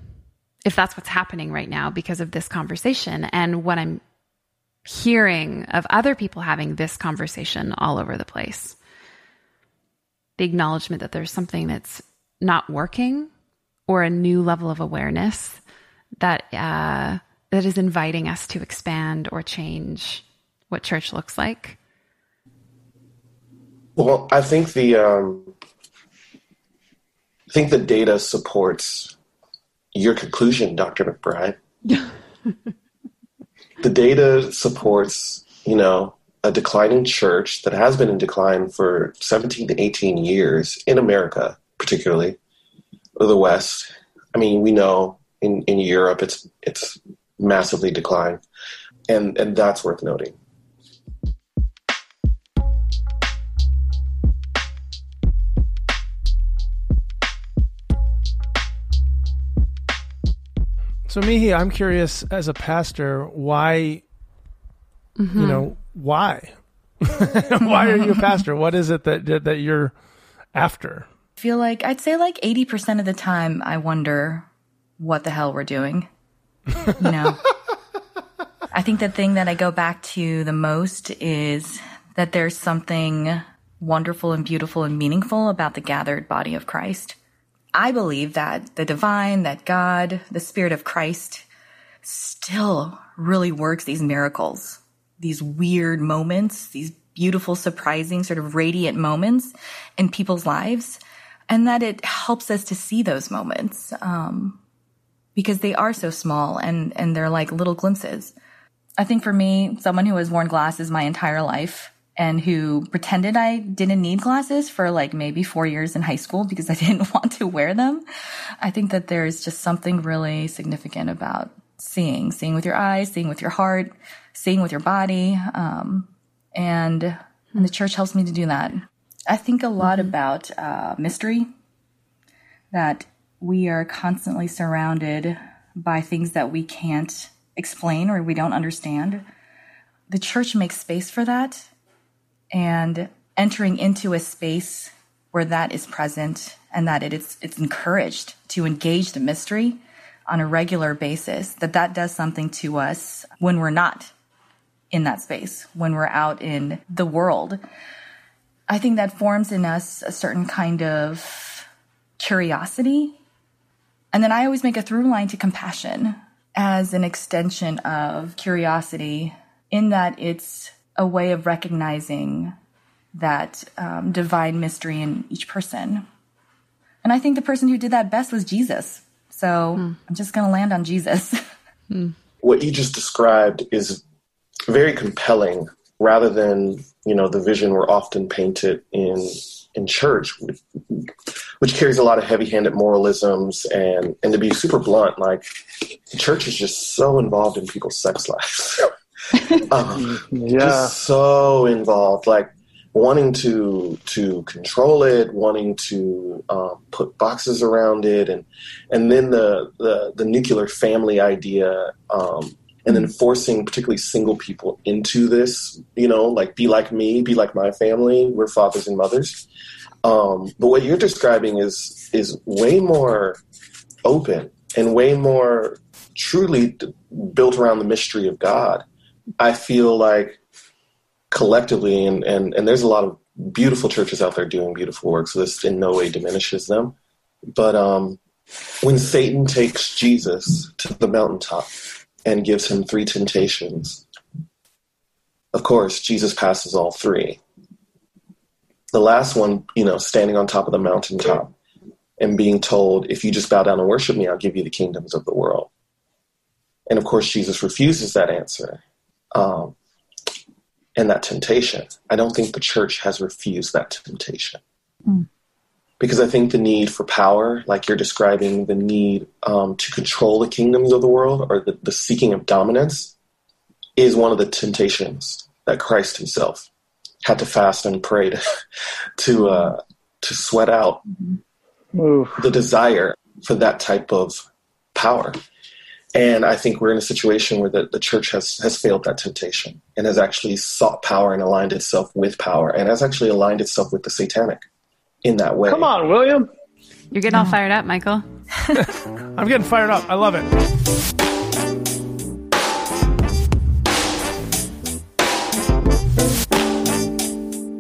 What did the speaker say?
if that's what's happening right now because of this conversation and what I'm hearing of other people having this conversation all over the place. The acknowledgement that there's something that's not working or a new level of awareness that uh, that is inviting us to expand or change what church looks like? Well, I think the um, I think the data supports your conclusion, Dr. McBride. the data supports, you know, a declining church that has been in decline for 17 to 18 years in America, particularly the West. I mean, we know in, in Europe it's it's massively decline. and and that's worth noting. So Mihee, I'm curious as a pastor, why mm-hmm. you know, why? why are you a pastor? What is it that that you're after? feel like I'd say like 80% of the time I wonder what the hell we're doing. Know? I think the thing that I go back to the most is that there's something wonderful and beautiful and meaningful about the gathered body of Christ. I believe that the divine, that God, the spirit of Christ still really works these miracles, these weird moments, these beautiful, surprising, sort of radiant moments in people's lives and that it helps us to see those moments um, because they are so small and and they're like little glimpses. I think for me, someone who has worn glasses my entire life, and who pretended I didn't need glasses for like maybe four years in high school because I didn't want to wear them. I think that there's just something really significant about seeing, seeing with your eyes, seeing with your heart, seeing with your body. Um, and, and the church helps me to do that. I think a lot mm-hmm. about uh, mystery, that we are constantly surrounded by things that we can't explain or we don't understand. The church makes space for that. And entering into a space where that is present and that it is it's encouraged to engage the mystery on a regular basis that that does something to us when we're not in that space when we're out in the world i think that forms in us a certain kind of curiosity and then i always make a through line to compassion as an extension of curiosity in that it's a way of recognizing that um, divine mystery in each person. And I think the person who did that best was Jesus. So mm. I'm just going to land on Jesus. mm. What you just described is very compelling rather than, you know, the vision we're often painted in in church, which carries a lot of heavy-handed moralisms and and to be super blunt, like the church is just so involved in people's sex lives. um, yeah. Just so involved, like wanting to to control it, wanting to um, put boxes around it, and and then the the, the nuclear family idea, um, and then forcing particularly single people into this. You know, like be like me, be like my family. We're fathers and mothers. Um, but what you're describing is is way more open and way more truly built around the mystery of God. I feel like collectively, and, and, and there's a lot of beautiful churches out there doing beautiful work, so this in no way diminishes them. But um, when Satan takes Jesus to the mountaintop and gives him three temptations, of course, Jesus passes all three. The last one, you know, standing on top of the mountaintop and being told, if you just bow down and worship me, I'll give you the kingdoms of the world. And of course, Jesus refuses that answer um, and that temptation. I don't think the church has refused that temptation. Mm. Because I think the need for power, like you're describing, the need um, to control the kingdoms of the world or the, the seeking of dominance is one of the temptations that Christ himself had to fast and pray to, to, uh, to sweat out mm-hmm. the desire for that type of power. And I think we're in a situation where the, the church has, has failed that temptation and has actually sought power and aligned itself with power and has actually aligned itself with the satanic in that way. Come on, William. You're getting all fired up, Michael. I'm getting fired up. I love it.